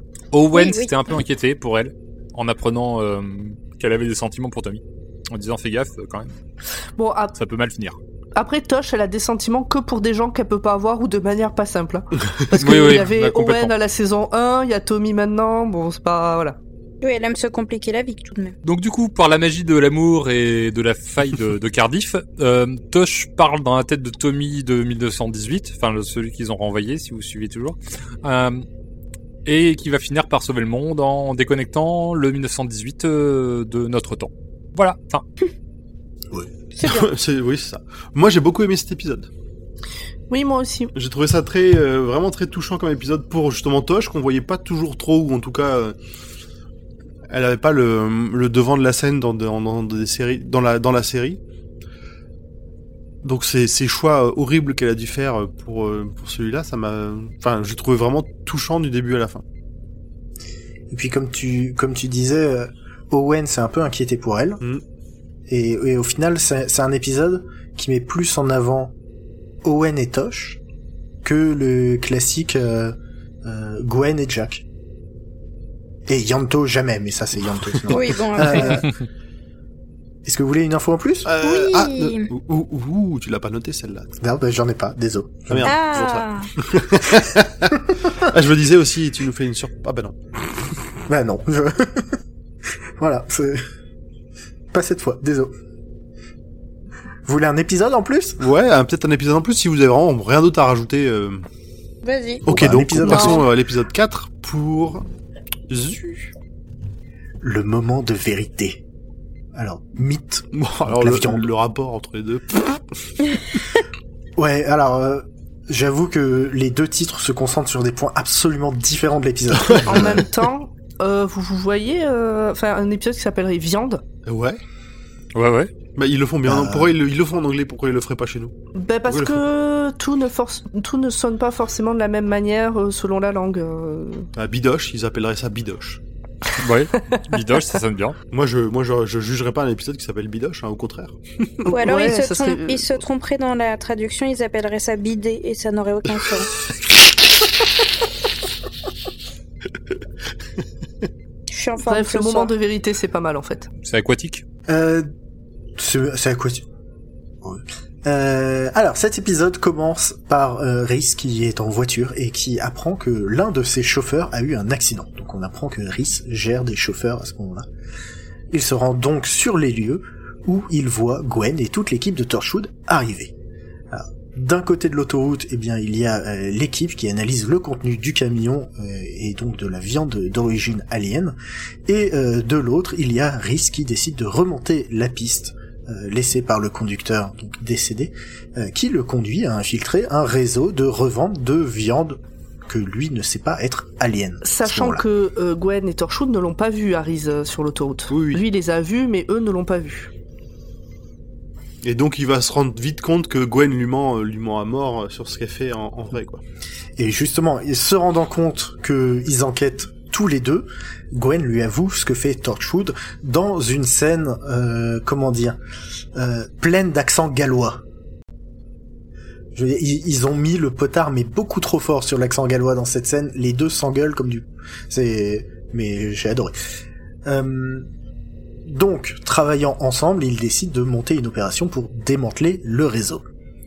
Owen Oui, oui. s'était un peu inquiété pour elle en apprenant euh, qu'elle avait des sentiments pour Tommy. En disant fais gaffe euh, quand même, Bon, ap- ça peut mal finir. après, Tosh, elle a des sentiments que pour des gens qu'elle peut pas avoir ou de manière pas simple. hein. Parce qu'il Oui, oui, y avait bah, complètement. Owen à la saison 1, il y a Tommy maintenant, bon, c'est pas... Voilà. Oui, elle aime se compliquer la vie tout de même. Donc du coup, par la magie de l'amour et de la faille de, de Cardiff, euh, Tosh parle dans la tête de Tommy de 1918, enfin le- celui qu'ils ont renvoyé, si vous suivez toujours, euh, et qui va finir par sauver le monde en déconnectant le 1918 euh, de notre temps. Voilà, enfin, C'est bien. C'est- oui, c'est ça. Moi, j'ai beaucoup aimé cet épisode. Oui, moi aussi. J'ai trouvé ça très, euh, vraiment très touchant comme épisode pour justement Tosh, qu'on voyait pas toujours trop, ou en tout cas, euh, elle avait pas le, le devant de la scène dans, dans, dans des séries, dans la, dans la série. Donc ces, ces choix euh, horribles qu'elle a dû faire euh, pour, euh, pour celui-là, ça m'a, enfin, je trouvais vraiment touchant du début à la fin. Et puis comme tu comme tu disais, euh, Owen s'est un peu inquiété pour elle. Mhm. Et, et au final, c'est c'est un épisode qui met plus en avant Owen et Tosh que le classique euh, euh, Gwen et Jack. Et Yanto jamais, mais ça c'est Yanto. c'est normal. Oui, bon, après. Euh, Est-ce que vous voulez une info en plus Euh, Oui. ah, euh, ou- ou- ou- ou, tu l'as pas noté celle-là. Non, bah, j'en ai pas, désolé. Ah merde, toujours ça. Ah, Ah, je me disais aussi, tu nous fais une surprise. Ah ben non. Bah non. je- voilà, c'est... Pas cette fois, désolé. Vous voulez un épisode en plus Ouais, euh, peut-être un épisode en plus si vous avez vraiment rien d'autre à rajouter. euh, vas-y. Ok, bah, un donc épisode passons à l'épisode 4 pour... Zu. Le moment de vérité. Alors, mythe. Bon, alors la le, viande. le rapport entre les deux. Ouais, alors, euh, j'avoue que les deux titres se concentrent sur des points absolument différents de l'épisode. En même temps, euh, vous, vous voyez euh, enfin, un épisode qui s'appellerait Viande Ouais. ouais ouais. Bah, ils le font bien. Euh. Pourquoi ils le, ils le font en anglais Pourquoi ils le feraient pas chez nous ben parce Oui, le que tout ne, force- tout ne sonne pas forcément de la même manière euh, selon la langue. euh. Ah, Bidoche, ils appelleraient ça Bidoche. Ouais, bidoche, ça sonne bien. Moi, je, moi, je, je jugerais pas un épisode qui s'appelle Bidoche, hein, au contraire. Ou alors Ouais, ils, se ça serait- trom- ils se tromperaient dans la traduction, ils appelleraient ça bidé et ça n'aurait aucun sens. Je suis en forme Bref, ce le moment soir. de vérité, c'est pas mal en fait. C'est aquatique. Euh, c'est c'est à quoi tu- Ouais. Euh, alors cet épisode commence par euh, Rhys qui est en voiture et qui apprend que l'un de ses chauffeurs a eu un accident. Donc on apprend que Rhys gère des chauffeurs à ce moment-là. Il se rend donc sur les lieux où il voit Gwen et toute l'équipe de Torchwood arriver. Alors, D'un côté de l'autoroute, eh bien, il y a euh, l'équipe qui analyse le contenu du camion euh, et donc de la viande d'origine alien. Et euh, de l'autre, il y a Rhys qui décide de remonter la piste euh, laissée par le conducteur, donc décédé, euh, qui le conduit à infiltrer un réseau de revente de viande que lui ne sait pas être alien. à ce Sachant moment-là. que euh, Gwen et Torchwood ne l'ont pas vu, Harry's, euh, sur l'autoroute. Oui, oui. Lui, il les a vus, mais eux ne l'ont pas vu. Et donc, il va se rendre vite compte que Gwen lui ment, euh, lui ment à mort euh, sur ce qu'elle fait en, en vrai, quoi. Et justement, et se rendant compte qu'ils enquêtent tous les deux, Gwen lui avoue ce que fait Torchwood dans une scène, euh, comment dire, euh, pleine d'accent gallois. Je veux dire, ils, ils ont mis le potard mais beaucoup trop fort sur l'accent gallois dans cette scène. Les deux s'engueulent comme du. C'est. Mais j'ai adoré. Euh, Donc, travaillant ensemble, ils décident de monter une opération pour démanteler le réseau.